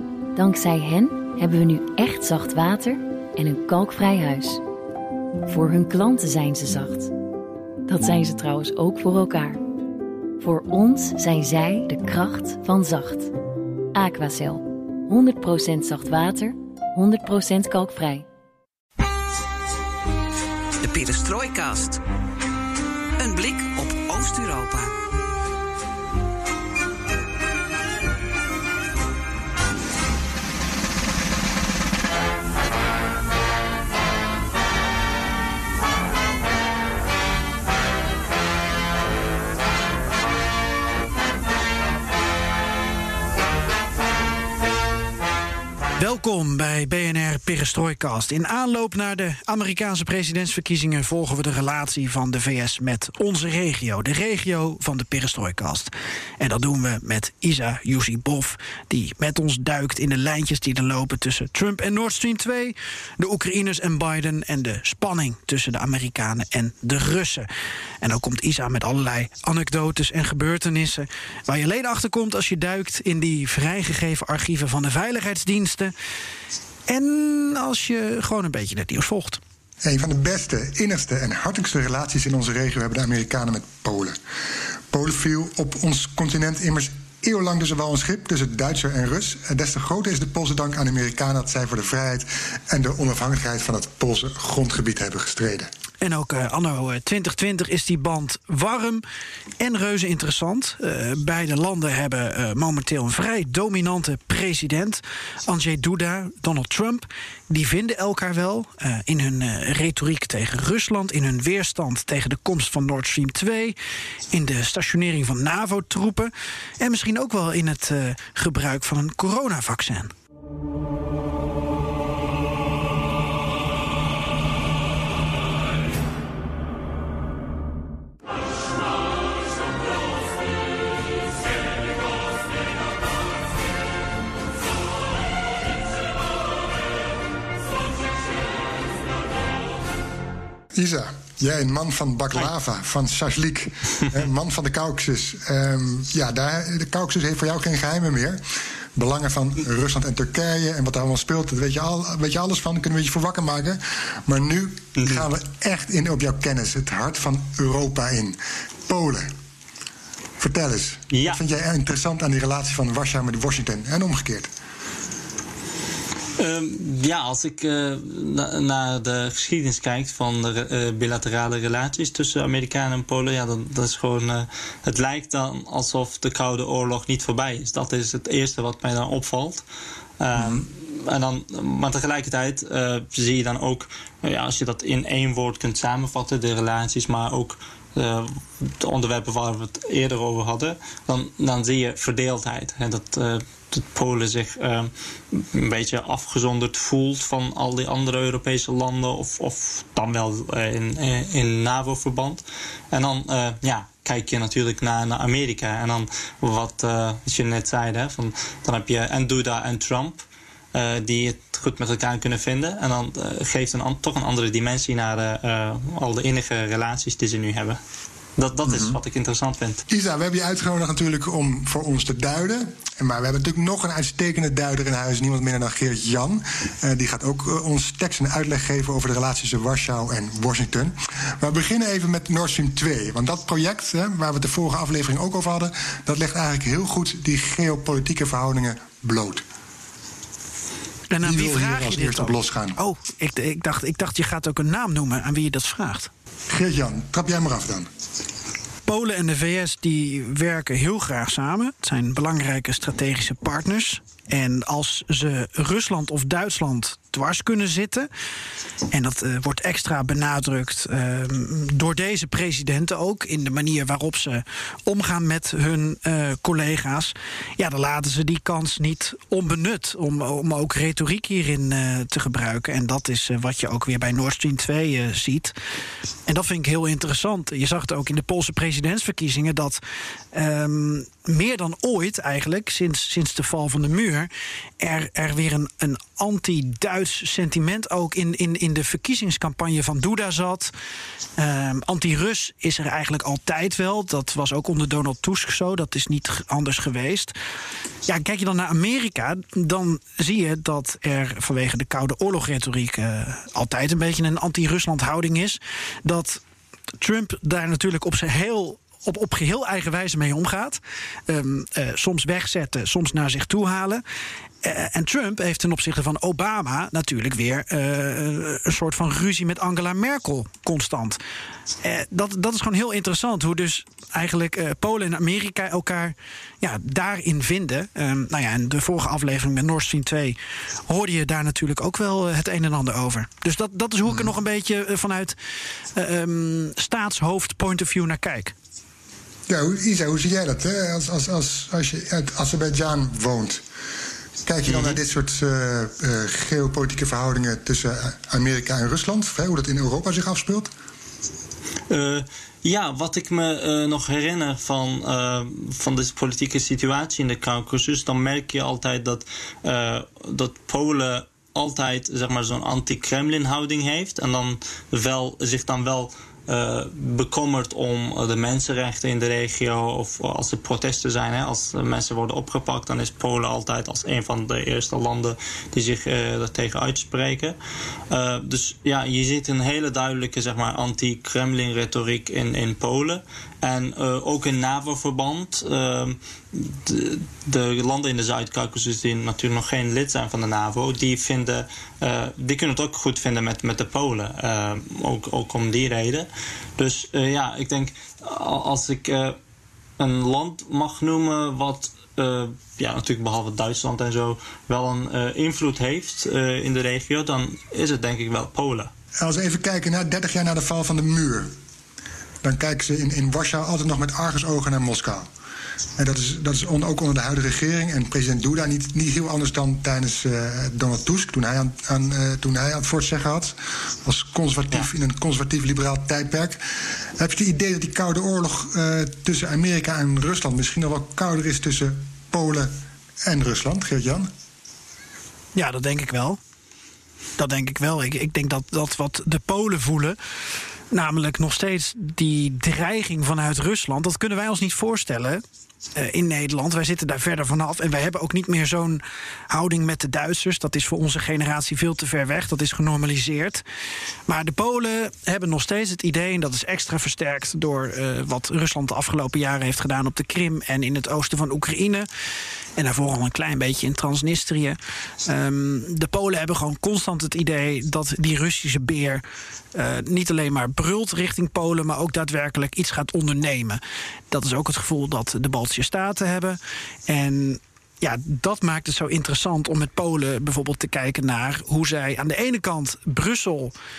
Dankzij hen hebben we nu echt zacht water en een kalkvrij huis. Voor hun klanten zijn ze zacht. Dat zijn ze trouwens ook voor elkaar. Voor ons zijn zij de kracht van zacht. Aquacel. 100% zacht water, 100% kalkvrij. De Perestroikast. Een blik op Oost-Europa. Welkom bij BNR Perestroikast. In aanloop naar de Amerikaanse presidentsverkiezingen volgen we de relatie van de VS met onze regio, de regio van de Perestroikast. En dat doen we met Isa Yusibov, die met ons duikt in de lijntjes die er lopen tussen Trump en Nord Stream 2, de Oekraïners en Biden en de spanning tussen de Amerikanen en de Russen. En dan komt Isa met allerlei anekdotes en gebeurtenissen waar je alleen achter komt als je duikt in die vrijgegeven archieven van de veiligheidsdiensten. En als je gewoon een beetje het nieuws volgt. Een van de beste, innigste en hartelijkste relaties in onze regio hebben de Amerikanen met Polen. Polen viel op ons continent immers eeuwenlang dus wel een schip tussen Duitser en Rus. En des te groter is de Poolse dank aan de Amerikanen dat zij voor de vrijheid en de onafhankelijkheid van het Poolse grondgebied hebben gestreden. En ook uh, anno 2020 is die band warm en reuze interessant. Uh, beide landen hebben momenteel een vrij dominante president. Andrzej Duda, Donald Trump. Die vinden elkaar wel in hun retoriek tegen Rusland... in hun weerstand tegen de komst van Nord Stream 2... in de stationering van NAVO-troepen... en misschien ook wel in het gebruik van een coronavaccin. Isa, jij een man van baklava, van shashlik, een man van de Caucasus. Um, ja, daar, de Caucasus heeft voor jou geen geheimen meer. Belangen van Rusland en Turkije en wat daar allemaal speelt, daar weet je, al, weet je alles van, kunnen we je voor wakker maken. Maar nu gaan we echt in op jouw kennis, het hart van Europa in. Polen. Vertel eens, Ja. wat vind jij interessant aan die relatie van Warschau met Washington en omgekeerd? Ehm, ja, als ik eh, na- naar de geschiedenis kijk van de eh, bilaterale relaties tussen Amerikanen en Polen, ja, dan dat is gewoon. eh, het lijkt dan alsof de Koude Oorlog niet voorbij is. Dat is het eerste wat mij dan opvalt. Ehm, en dan, maar tegelijkertijd zie je dan ook, nou ja, als je dat in één woord kunt samenvatten, de relaties, maar ook eh, de onderwerpen waar we het eerder over hadden, dan, dan zie je verdeeldheid. En dat Polen zich eh, een beetje afgezonderd voelt van al die andere Europese landen, of, of dan wel eh, in, in, in NAVO-verband. En dan eh, ja, kijk je natuurlijk naar, naar Amerika. En dan wat als je net zei, hè, van, dan heb je en Duda en Trump. Die het goed met elkaar kunnen vinden. En dan geeft een toch een andere dimensie naar uh, al de innige relaties die ze nu hebben. Dat, dat is wat ik interessant vind. Isa, we hebben je uitgenodigd natuurlijk om voor ons te duiden. Maar we hebben natuurlijk nog een uitstekende duider in huis. Niemand minder dan Geert Jan. Uh, die gaat ook uh, ons tekst en uitleg geven over de relatie tussen Warschau en Washington. Maar we beginnen even met Nord Stream 2. Want dat project, hè, waar we het de vorige aflevering ook over hadden... dat legt eigenlijk heel goed die geopolitieke verhoudingen bloot. En aan wie, wil hier vraag als je dit eerste op losgaan? Oh, ik, ik, dacht, ik dacht je gaat ook een naam noemen aan wie je dat vraagt. Geert-Jan, trap jij maar af dan. Polen en de VS die werken heel graag samen. Het zijn belangrijke strategische partners. En als ze Rusland of Duitsland dwars kunnen zitten. En dat uh, wordt extra benadrukt uh, door deze presidenten ook. In de manier waarop ze omgaan met hun uh, collega's. Ja, dan laten ze die kans niet onbenut. Om, om ook retoriek hierin eh, te gebruiken. En dat is eh, wat je ook weer bij Nord Stream 2 eh, ziet. En dat vind ik heel interessant. Je zag het ook in de Poolse presidentsverkiezingen. Dat um, meer dan ooit eigenlijk, sinds, sinds de val van de muur. er, er weer een, een anti-Duits sentiment ook in, in, in de verkiezingscampagne van Duda zat. Ehm, Anti-Rus is er eigenlijk altijd wel. Dat was ook onder Donald Tusk zo. Dat is niet anders geweest. Ja, kijk je dan naar Amerika, dan zie je dat er vanwege de Koude Oorlogretoriek uh, altijd een beetje een anti-Rusland houding is. Dat Trump daar natuurlijk op zijn heel op, op geheel eigen wijze mee omgaat. Um, uh, soms wegzetten, soms naar zich toe halen. Uh, en Trump heeft ten opzichte van Obama natuurlijk weer uh, een soort van ruzie met Angela Merkel constant. dat, dat is gewoon heel interessant. Hoe dus eigenlijk Polen en Amerika elkaar ja, daarin vinden. Um, nou ja, en de vorige aflevering met Nord Stream 2 hoorde je daar natuurlijk ook wel het een en ander over. Dus dat, dat is hoe ik er nog een beetje vanuit um, staatshoofd point of view naar kijk. Ja, Isa, hoe zie jij dat? Hè? Als, als, als, als je uit Azerbeidzjan woont, kijk je dan naar dit soort uh, uh, geopolitieke verhoudingen tussen Amerika en Rusland? Hoe dat in Europa zich afspeelt? Uh, ja, wat ik me nog herinner van, van deze politieke situatie in de Caucasus, dan merk je altijd dat, dat Polen altijd zeg maar, zo'n anti-Kremlin houding heeft. En dan wel, zich dan wel uh, bekommerd om de mensenrechten in de regio. Of als er protesten zijn, hè, als mensen worden opgepakt, dan is Polen altijd als een van de eerste landen die zich uh, daartegen uitspreken. Dus ja, je ziet een hele duidelijke zeg maar, anti-Kremlin-retoriek in, in Polen. En ook in NAVO-verband. De, de, landen in de Zuid-Caucasus die natuurlijk nog geen lid zijn van de NAVO, die, vinden, uh, die kunnen het ook goed vinden met, met de Polen. ook, ook om die reden. Dus ja, ik denk als ik een land mag noemen wat ja, natuurlijk behalve Duitsland en zo, wel een invloed heeft in de regio, dan is het denk ik wel Polen. Als we even kijken naar 30 jaar na de val van de muur dan kijken ze in, in Warschau altijd nog met argusogen naar Moskou. En dat is, dat is on, ook onder de huidige regering en president Duda niet, niet heel anders dan tijdens uh, Donald Tusk, toen hij aan, aan, uh, toen hij aan het voortzeggen had. Als conservatief in een conservatief-liberaal tijdperk. Heb je het idee dat die Koude Oorlog uh, tussen Amerika en Rusland misschien nog wel kouder is tussen Polen en Rusland, Geert-Jan? Ja, dat denk ik wel. Dat denk ik wel. Ik, ik denk dat, dat wat de Polen voelen Namelijk nog steeds die dreiging vanuit Rusland. Dat kunnen wij ons niet voorstellen. Uh, in Nederland. Wij zitten daar verder vanaf. En wij hebben ook niet meer zo'n houding met de Duitsers. Dat is voor onze generatie veel te ver weg. Dat is genormaliseerd. Maar de Polen hebben nog steeds het idee, en dat is extra versterkt door uh, wat Rusland de afgelopen jaren heeft gedaan op de Krim en in het oosten van Oekraïne. En daarvoor al een klein beetje in Transnistrië. Um, de Polen hebben gewoon constant het idee dat die Russische beer uh, niet alleen maar brult richting Polen, maar ook daadwerkelijk iets gaat ondernemen. Dat is ook het gevoel dat de Baltische Staten hebben. En ja, dat maakt het zo interessant om met Polen bijvoorbeeld te kijken naar hoe zij aan de ene kant Brussel